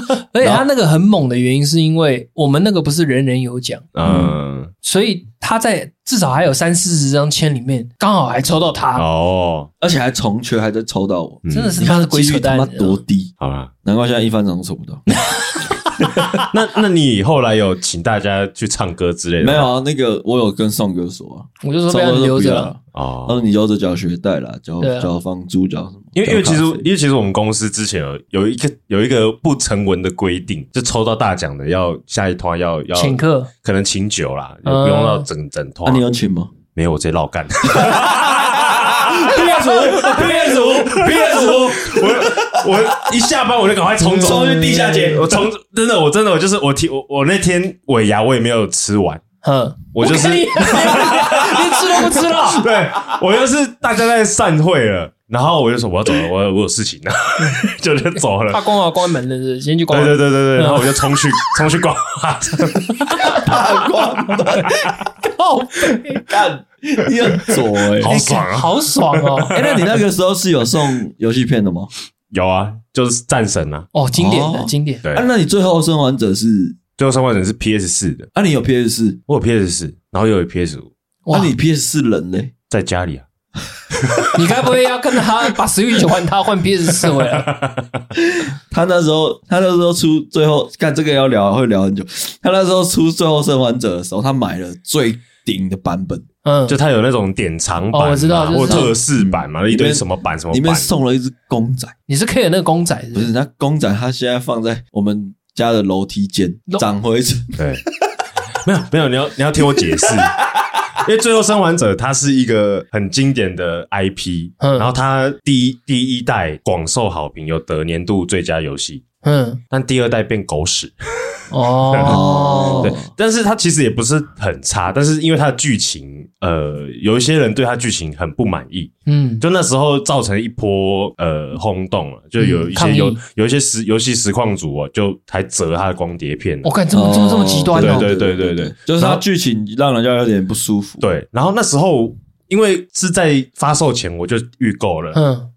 而且他那个很猛的原因，是因为我们那个不是人人有奖，嗯，所以他在至少还有三四十张签里面，刚好还抽到嗯他，哦，而且还重缺，还在抽到我，嗯真的是你他看是这鬼几扯率他蛋妈，多低，啊好啦，难怪现在一番奖抽不到。 那那你后来有请大家去唱歌之类的吗？没有啊，那个我有跟宋哥说啊，我就说宋被他哥说留不着要了。了，他哦说，你留着缴学贷啦，缴对啊缴房租，缴什么？因为因为其实缴咖啡因为其实我们公司之前有有一个有一个不成文的规定，就抽到大奖的要下一团要要请，客，可能请酒啦，也嗯不用到整整团呃啊，你。有请 吗？没有，我直接绕干。PS 五，PS 五，PS 五，我我一下班我就赶快冲走，冲去地下街我冲真的我真的我就是我提我我那天尾牙我也没有吃完，嗯，我就是 跟你 连吃都不吃了，对我就是大家在散会了，然后我就说我要走了，我我有事情了， 就就走怕了。光华关门了，是不是先去光对华。对对对对，然后我就冲去 冲去逛花大光的，哦，干，你很左哎、好爽啊！好爽哦！ 哎、那你那个时候是有送游戏片的吗？有啊，就是战神啊，哦，经典的哦经典，对啊，，那你最后生还者是？最后生化者是 PS 四的，啊，你有 PS 四？我有 PS 四，然后又有 PS 五，哇啊，你 PS 四人嘞？在家里啊，你该不会要跟他把 Switch 还他换 PS 四回来？他那时候，他那时候出最后，看这个要聊会聊很久。他那时候出最后生还者的时候，他买了最顶的版本，嗯，就它有那种典藏版嘛，啊哦我知道就是嗯或特仕版嘛，一堆什么版什么里面版，送了一只公仔，你是 K 的那个公仔是不不是，是那公仔，它现在放在我们家的楼梯间楼，长灰尘。对， 没有没有，你要你要听我解释，因为《最后生还者》它是一个很经典的 IP，、嗯然后它第一第一代广受好评，有得年度最佳游戏，嗯，但第二代变狗屎，哦，哦对，但是它其实也不是很差，但是因为它的剧情，呃，有一些人对它剧情很不满意，嗯，就那时候造成一波呃轰动了，就有嗯一抗些议有有一些实游戏实况组哦，就还折他的光碟片哦了我。看这么这么这么极端对哦，对对对对，就是然它后剧情让人家有点不舒服。，对，然后那时候因为是在发售前我就预购了，嗯